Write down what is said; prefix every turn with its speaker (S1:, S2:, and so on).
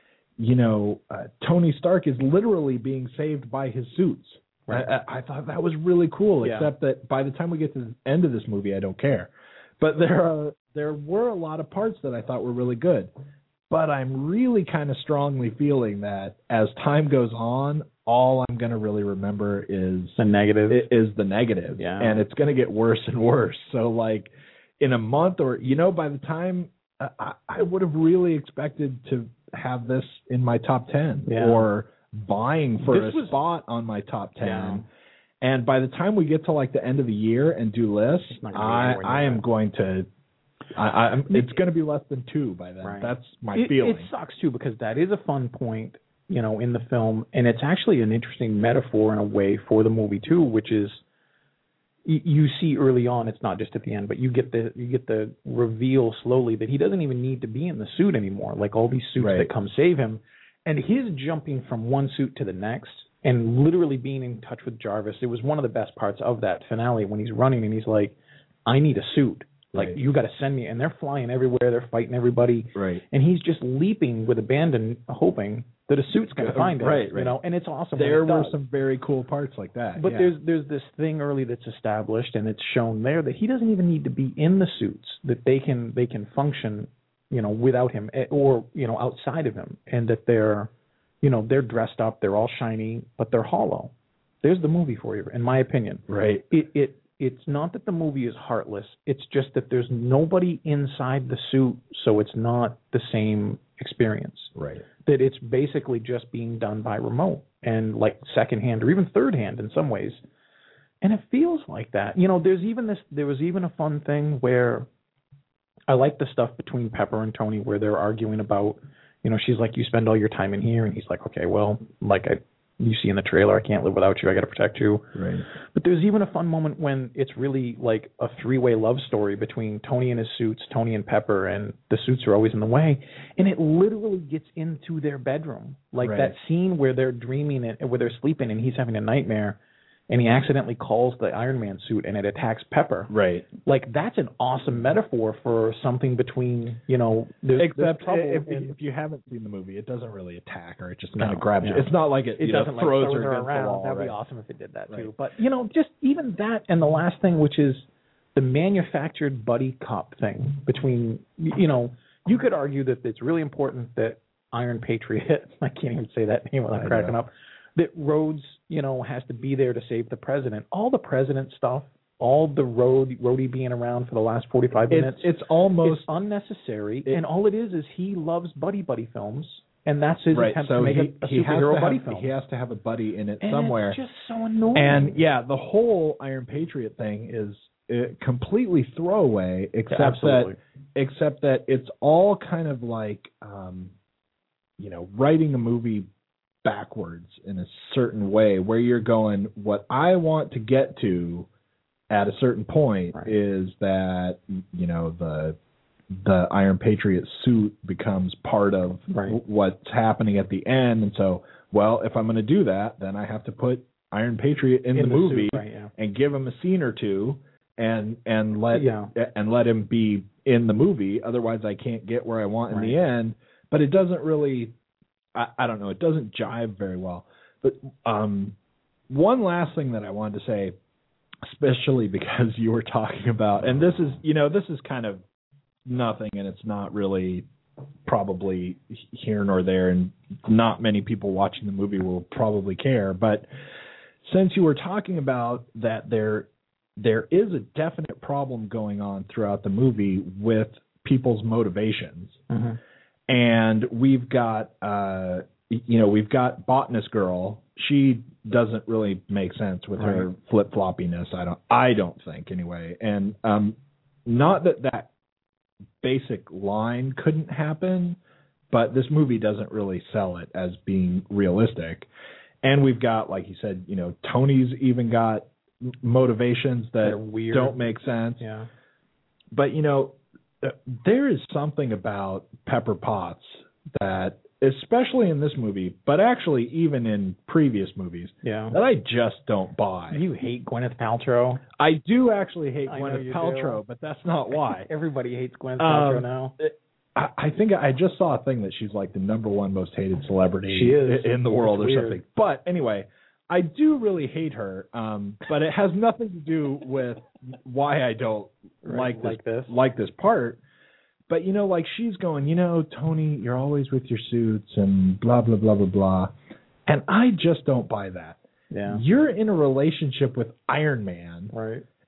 S1: you know, uh, Tony Stark is literally being saved by his suits.
S2: Right.
S1: I, I, I thought that was really cool.
S2: Yeah.
S1: Except that by the time we get to the end of this movie, I don't care. But there are there were a lot of parts that I thought were really good. But I'm really kind of strongly feeling that as time goes on, all I'm going to really remember is
S2: The negative.
S1: is the negative,
S2: Yeah.
S1: and it's going to get worse and worse. So like in a month or you know, by the time I- I, would have really expected to have this in my top ten
S2: Yeah.
S1: or buying for
S2: This
S1: a
S2: was-
S1: spot on my top ten.
S2: Yeah.
S1: And by the time we get to like the end of the year and do lists,
S2: It's not gonna be
S1: I I am going to. I, I'm, it's going to be less than two by then.
S2: Right.
S1: That's my
S2: it,
S1: feeling.
S2: It sucks too because that is a fun point, you know, in the film, and it's actually an interesting metaphor in a way for the movie too, which is y- you see early on. It's not just at the end, but you get the you get the reveal slowly that he doesn't even need to be in the suit anymore. Like all these suits
S1: Right.
S2: that come save him, and his jumping from one suit to the next and literally being in touch with Jarvis. It was one of the best parts of that finale when he's running and he's like, "I need a suit." Like
S1: Right.
S2: you got to send me, and they're flying everywhere. They're fighting everybody
S1: right.
S2: and he's just leaping with abandon, hoping that a suit's going to find him.
S1: Right,
S2: You know, and it's awesome.
S1: There
S2: it
S1: were
S2: does.
S1: some very cool parts like that.
S2: But
S1: yeah.
S2: there's there's this thing early that's established, and it's shown there that he doesn't even need to be in the suits. That they can they can function, you know, without him eh, or you know outside of him, and that they're, you know, they're dressed up, they're all shiny, but they're hollow. There's the movie for you, in my opinion
S1: right.
S2: it, it it's not that the movie is heartless. It's just that there's nobody inside the suit, so it's not the same experience.
S1: Right.
S2: That it's basically just being done by remote and like secondhand or even third hand in some ways. And it feels like that. You know, there's even this there was even a fun thing where I like the stuff between Pepper and Tony where they're arguing about, you know, she's like, You spend all your time in here and he's like, Okay, well, like I you see in the trailer, I can't live without you, I got to protect you.
S1: Right.
S2: But there's even a fun moment when it's really like a three-way love story between Tony and his suits, Tony and Pepper, and the suits are always in the way, and it literally gets into their bedroom, like
S1: Right.
S2: that scene where they're dreaming and where they're sleeping, and he's having a nightmare, and he accidentally calls the Iron Man suit, and it attacks Pepper.
S1: Right.
S2: Like that's an awesome metaphor for something between you know there's, there's
S1: Except
S2: trouble
S1: if,
S2: in-
S1: if you haven't seen the movie, it doesn't really attack her. It just
S2: No,
S1: kind of grabs
S2: yeah.
S1: you. It's not like it,
S2: it
S1: you know,
S2: doesn't like
S1: throws
S2: throw
S1: her,
S2: her around.
S1: wall.
S2: That'd
S1: right.
S2: be awesome if it did that too. But you know, just even that, and the last thing, which is the manufactured buddy cop thing between you know, you could argue that it's really important that Iron Patriot, I can't even say that name without cracking up, that Rhodes, you know, has to be there to save the president. All the president stuff, all the road Rhodey being around for the last forty five minutes.
S1: it's it's almost
S2: it's unnecessary,
S1: it-
S2: and all it is is he loves buddy buddy films, and that's his
S1: right.
S2: attempt
S1: So
S2: to make
S1: he,
S2: a, a
S1: he has
S2: superhero
S1: to
S2: buddy
S1: have,
S2: film.
S1: he has to have a buddy in it
S2: And
S1: somewhere.
S2: It's just so annoying.
S1: And yeah, the whole Iron Patriot thing is uh, completely throwaway, except
S2: absolutely.
S1: that except that it's all kind of like um, you know writing a movie backwards in a certain way, where you're going, what I want to get to at a certain point
S2: Right.
S1: is that you know the the Iron Patriot suit becomes part of
S2: Right.
S1: what's happening at the end, and so well, if I'm going to do that, then I have to put Iron Patriot in, the, movie
S2: suit, right? Yeah.
S1: and give him a scene or two and and let
S2: Yeah.
S1: and let him be in the movie otherwise I can't get where I want in the end but it doesn't really I, I don't know. It doesn't jive very well. But um one last thing that I wanted to say especially because you were talking about and this is you know this is kind of nothing and it's not really probably here nor there and not many people watching the movie will probably care. But since you were talking about that there there is a definite problem going on throughout the movie with people's motivations
S2: Mhm.
S1: And we've got uh you know we've got botanist girl. She doesn't really make sense with her flip floppiness i don't i don't think anyway. And um not that that basic line couldn't happen but this movie doesn't really sell it as being realistic. And we've got like you said you know tony's even got motivations that don't make sense.
S2: Yeah.
S1: but you know, there is something about Pepper Potts that, especially in this movie, but actually even in previous movies,
S2: Yeah.
S1: that I just don't buy.
S2: You hate Gwyneth Paltrow.
S1: I do actually hate
S2: I
S1: Gwyneth Paltrow,
S2: do.
S1: but that's not why.
S2: Everybody hates Gwyneth Paltrow
S1: Um,
S2: now.
S1: I, I think I just saw a thing that she's like the number one most hated celebrity
S2: She is.
S1: in the world or
S2: weird.
S1: something. But anyway, I do really hate her, um, but it has nothing to do with why I don't
S2: Right,
S1: like this,
S2: like this.
S1: like this part. But you know, like she's going, you know, Tony, you're always with your suits and blah blah blah blah blah, and I just don't buy that.
S2: Yeah.
S1: You're in a relationship with Iron Man,
S2: Right.